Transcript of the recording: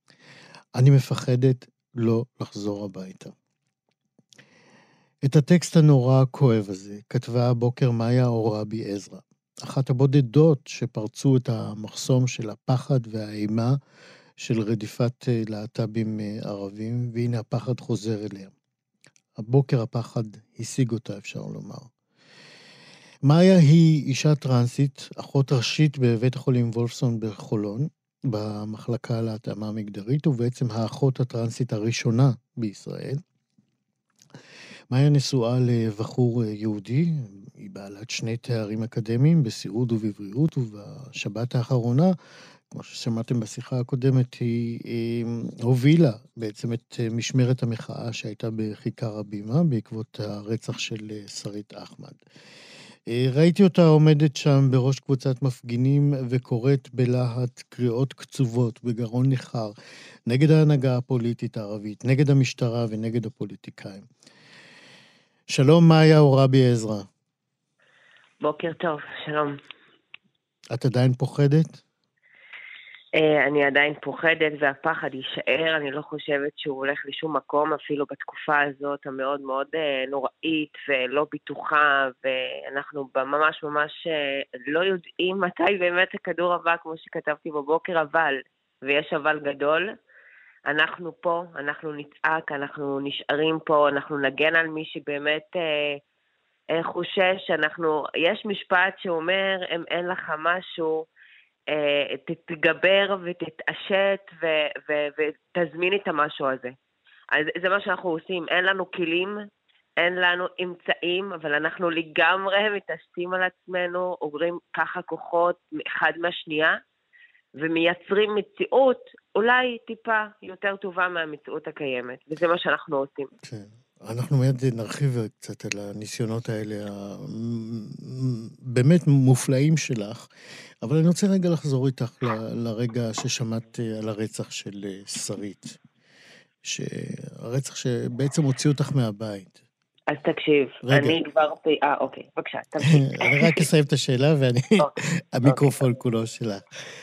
אני מפחדת לא לחזור הביתה. את הטקסט הנורא הכואב הזה כתבה הבוקר מאיה אורבי עזרא, אחת הבודדות שפרצו את המחסום של הפחד והאימה של רדיפת אה, להט"בים אה, ערבים, והנה הפחד חוזר אליה. הבוקר הפחד השיג אותה, אפשר לומר. מאיה היא אישה טרנסית, אחות ראשית בבית החולים וולפסון בחולון, במחלקה להתאמה מגדרית, ובעצם האחות הטרנסית הראשונה בישראל. מאיה נשואה לבחור יהודי, היא בעלת שני תארים אקדמיים בסיעוד ובבריאות, ובשבת האחרונה, כמו ששמעתם בשיחה הקודמת, היא, היא הובילה בעצם את משמרת המחאה שהייתה בכיכר הבימה בעקבות הרצח של שרית אחמד. אה, ראיתי אותה עומדת שם בראש קבוצת מפגינים וקוראת בלהט קריאות קצובות, בגרון ניחר, נגד ההנהגה הפוליטית הערבית, נגד המשטרה ונגד הפוליטיקאים. שלום, מאיה אורבי עזרא. בוקר טוב, שלום. את עדיין פוחדת? אה, אני עדיין פוחדת והפחד יישאר, אני לא חושבת שהוא הולך לשום מקום, אפילו בתקופה הזאת המאוד מאוד אה, נוראית ולא בטוחה, ואנחנו ממש ממש אה, לא יודעים מתי באמת הכדור הבא, כמו שכתבתי בבוקר, אבל, ויש אבל גדול, אנחנו פה, אנחנו נצעק, אנחנו נשארים פה, אנחנו נגן על מי שבאמת אה, חושש, אנחנו, יש משפט שאומר, אם אין לך משהו, אה, תתגבר ותתעשת ותזמין את המשהו הזה. אז זה מה שאנחנו עושים, אין לנו כלים, אין לנו אמצעים, אבל אנחנו לגמרי מתעשתים על עצמנו, עוברים ככה כוחות אחד מהשנייה, ומייצרים מציאות אולי טיפה יותר טובה מהמציאות הקיימת, וזה מה שאנחנו עושים. כן. אנחנו מיד נרחיב קצת על הניסיונות האלה, הבאמת מופלאים שלך, אבל אני רוצה רגע לחזור איתך ל, לרגע ששמעת אה, על הרצח של אה, שרית. שהרצח שבעצם הוציא אותך מהבית. אז תקשיב, רגע. אני כבר... אה, אוקיי, בבקשה, תמשיך. אני רק אסיים את השאלה ואני... אוקיי. המיקרופון אוקיי. כולו שלך.